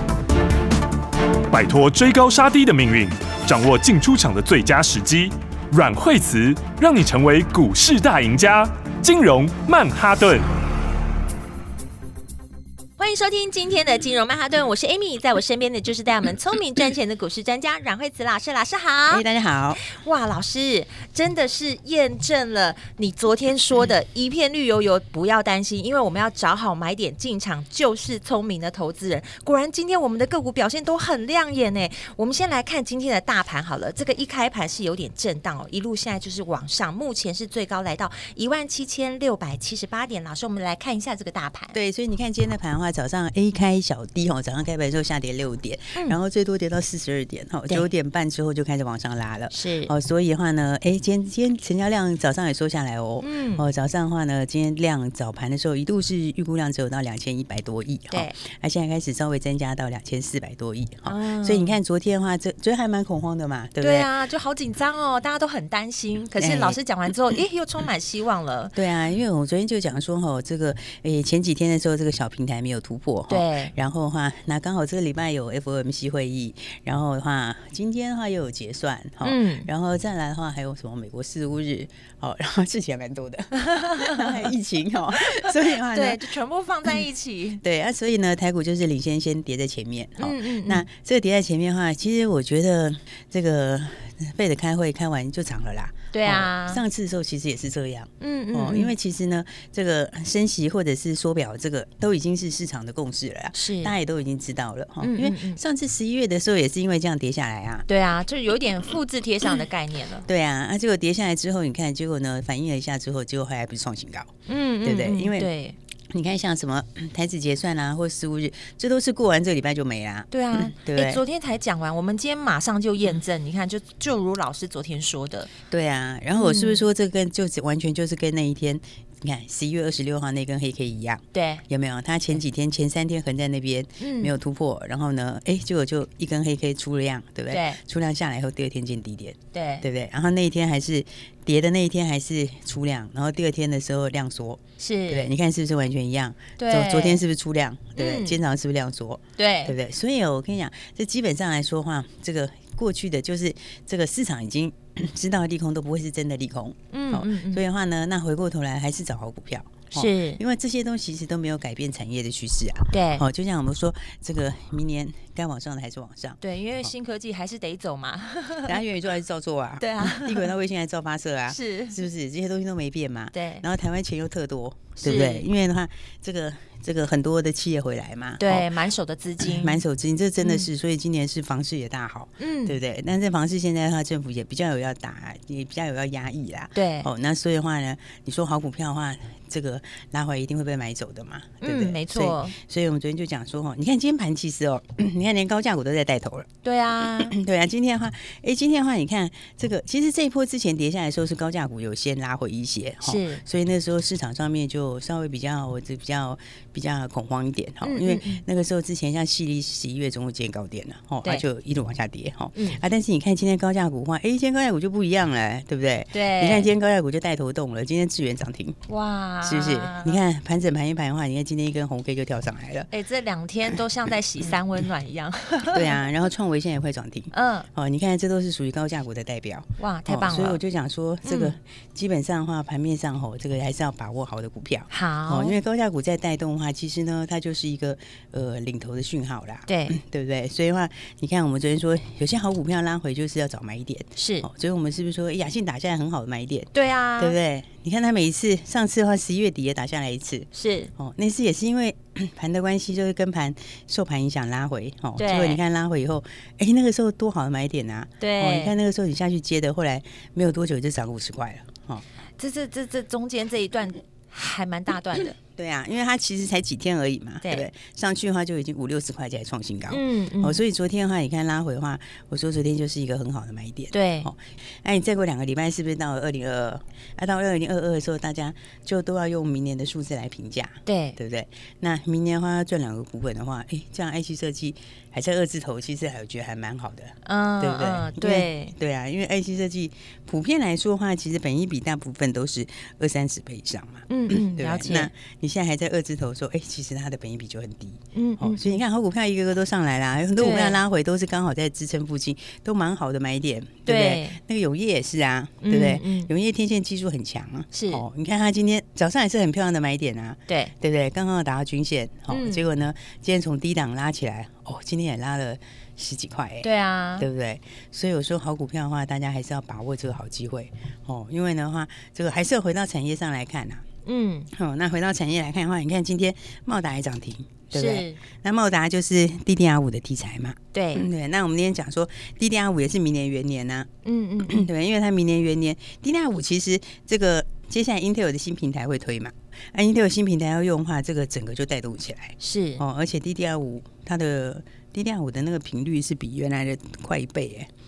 摆脱追高杀低的命运，掌握进出场的最佳时机。阮惠慈让你成为股市大赢家。金融曼哈顿。欢迎收听今天的金融曼哈顿，我是 Amy，在我身边的就是带我们聪明赚钱的股市专家 阮惠慈老师，老师好。大家好。哇，老师真的是验证了你昨天说的一片绿油油，不要担心，因为我们要找好买点进场，就是聪明的投资人。果然，今天我们的个股表现都很亮眼呢。我们先来看今天的大盘好了，这个一开盘是有点震荡哦，一路现在就是往上，目前是最高来到一万七千六百七十八点。老师，我们来看一下这个大盘。对，所以你看今天的盘的话。早上 A 开小低哦，早上开盘之后下跌六点，嗯、然后最多跌到四十二点哈，九点半之后就开始往上拉了，是。哦，所以的话呢，哎，今天今天成交量早上也收下来哦，嗯，哦，早上的话呢，今天量早盘的时候一度是预估量只有到两千一百多亿，对，那现在开始稍微增加到两千四百多亿哈，哦、所以你看昨天的话，这昨天还蛮恐慌的嘛，对不对？对啊，就好紧张哦，大家都很担心，可是老师讲完之后，哎，又充满希望了。对啊，因为我昨天就讲说哈，这个哎前几天的时候，这个小平台没有突破，对。然后的话，那刚好这个礼拜有 FOMC 会议，然后的话，今天的话又有结算，哈，嗯，然后再来的话，还有什么美国四巫日，好，然后事情还蛮多的，还有疫情，哈，所以的话呢，对，就全部放在一起，对啊，所以呢，台股就是领先先跌在前面，好，嗯嗯嗯，那这个跌在前面的话，其实我觉得这个费的开会开完就涨了啦。对啊、哦，上次的时候其实也是这样，嗯嗯，哦，因为其实呢，这个升息或者是缩表，这个都已经是市场的共识了呀，是，大家也都已经知道了哈。嗯嗯嗯，因为上次十一月的时候也是因为这样跌下来啊，对啊，就有点复制贴上的概念了。对啊，那、啊、结果跌下来之后，你看结果呢，反应了一下之后，结果后来不是创新高，嗯，对不对？因为对。你看，像什么台子结算啊，或十五日，这都是过完这个礼拜就没啦。对啊，嗯、对，对。昨天才讲完，我们今天马上就验证。嗯、你看，就就如老师昨天说的。对啊，然后我是不是说这跟就完全就是跟那一天？你看十一月二十六号那根黑 K 一样，对，有没有？它前几天前三天横在那边，没有突破，然后呢，哎，结果就一根黑 K 出量，对不对？对，出量下来以后，第二天见低点，对，对不对？然后那一天还是跌的那一天还是出量，然后第二天的时候量缩，是，对不对？你看是不是完全一样？对，昨昨天是不是出量？对不对？今天早上是不是量缩？对，对不对？所以我跟你讲，这基本上来说话，这个。过去的就是这个市场已经 知道利空都不会是真的利空，嗯，嗯，嗯，所以的话呢，那回过头来还是找好股票，是。因为这些东西其实都没有改变产业的趋势啊，对，哦，就像我们说这个明年该往上的还是往上，对，因为新科技还是得走嘛，大家元宇宙还是照做啊，对啊，地轨道卫星还是照发射啊，是。是不是？这些东西都没变嘛？对，然后台湾钱又特多，对不对？因为的话这个。这个很多的企业回来嘛，对，满手的资金，满手资金，这真的是，所以今年是房市也大好，嗯，对不对？但是房市现在的话，政府也比较有要打，也比较有要压抑啦，对，哦，那所以的话呢，你说好股票的话，这个拉回一定会被买走的嘛，对不对？没错。所以我们昨天就讲说，哦，你看今天盘其实哦，你看连高价股都在带头了，对啊，对啊。今天的话，哎，今天的话，你看这个，其实这一波之前跌下来的时候是高价股有先拉回一些，是，所以那时候市场上面就稍微比较，我就比较比较恐慌一。点哈，因为那个时候之前像矽力十一月中午见高点了，哦，它就一路往下跌哈，啊，但是你看今天高价股的话，哎，今天高价股就不一样了，对不对？对，你看今天高价股就带头动了，今天智源涨停，哇，是不是？你看盘整盘一盘的话，你看今天一根红 K 就跳上来了，哎，这两天都像在洗三温暖一样，对啊，然后创维现在也会涨停，嗯，哦，你看这都是属于高价股的代表，哇，太棒了，所以我就想说，这个基本上的话，盘面上吼，这个还是要把握好的股票，好，因为高价股在带动的话，其实呢，它就是一个。呃，领头的讯号啦，对，对不对？所以的话，你看我们昨天说有些好股票拉回，就是要找买点，是、哦。所以我们是不是说雅信打下来很好的买点？对啊，对不对？你看它每一次，上次的话十一月底也打下来一次，是。哦，那次也是因为 盘的关系，就是跟盘受盘影响拉回，哦，对。结果你看拉回以后，哎，那个时候多好的买点啊！对。哦，你看那个时候你下去接的，后来没有多久就涨五十块了，哦。这这这这中间这一段还蛮大段的。对啊，因为它其实才几天而已嘛，对，不对？上去的话就已经五六十块钱创新高，嗯嗯。哦，所以昨天的话，你看拉回的话，我说昨天就是一个很好的买点，对。哦，哎，你再过两个礼拜是不是到二零二二？啊，到二零二二的时候，大家就都要用明年的数字来评价，对，对不对？那明年的话要赚两个股本的话，哎，这样爱奇设计还在二字头，其实还有觉得还蛮好的，嗯，对不对？嗯、对对啊，因为 IC 设计普遍来说的话，其实本益比大部分都是二三十倍以上嘛，嗯嗯，对吧？了解。那你现在还在二字头说，哎，其实它的本益比就很低，嗯，哦，所以你看好股票一个个都上来啦，有很多股票拉回都是刚好在支撑附近，都蛮好的买点，对不对？那个永业也是啊，对不对？永业天线技术很强啊，是哦，你看它今天早上也是很漂亮的买点啊，对对不对？刚刚达到均线，好，结果呢，今天从低档拉起来，哦，今天也拉了。十几块哎、欸，对啊，对不对？所以我说好股票的话，大家还是要把握这个好机会哦。因为的话，这个还是要回到产业上来看呐、啊。嗯，哦，那回到产业来看的话，你看今天茂达也涨停，对不对？那茂达就是 DDR 五的题材嘛。对、嗯、对。那我们今天讲说 DDR 五也是明年元年呐、啊。嗯嗯，对，因为它明年元年 DDR 五其实这个接下来 Intel 的新平台会推嘛。啊，Intel 新平台要用的话，这个整个就带动起来。是哦，而且 DDR 五它的 DDR 五的那个频率是比原来的快一倍哎，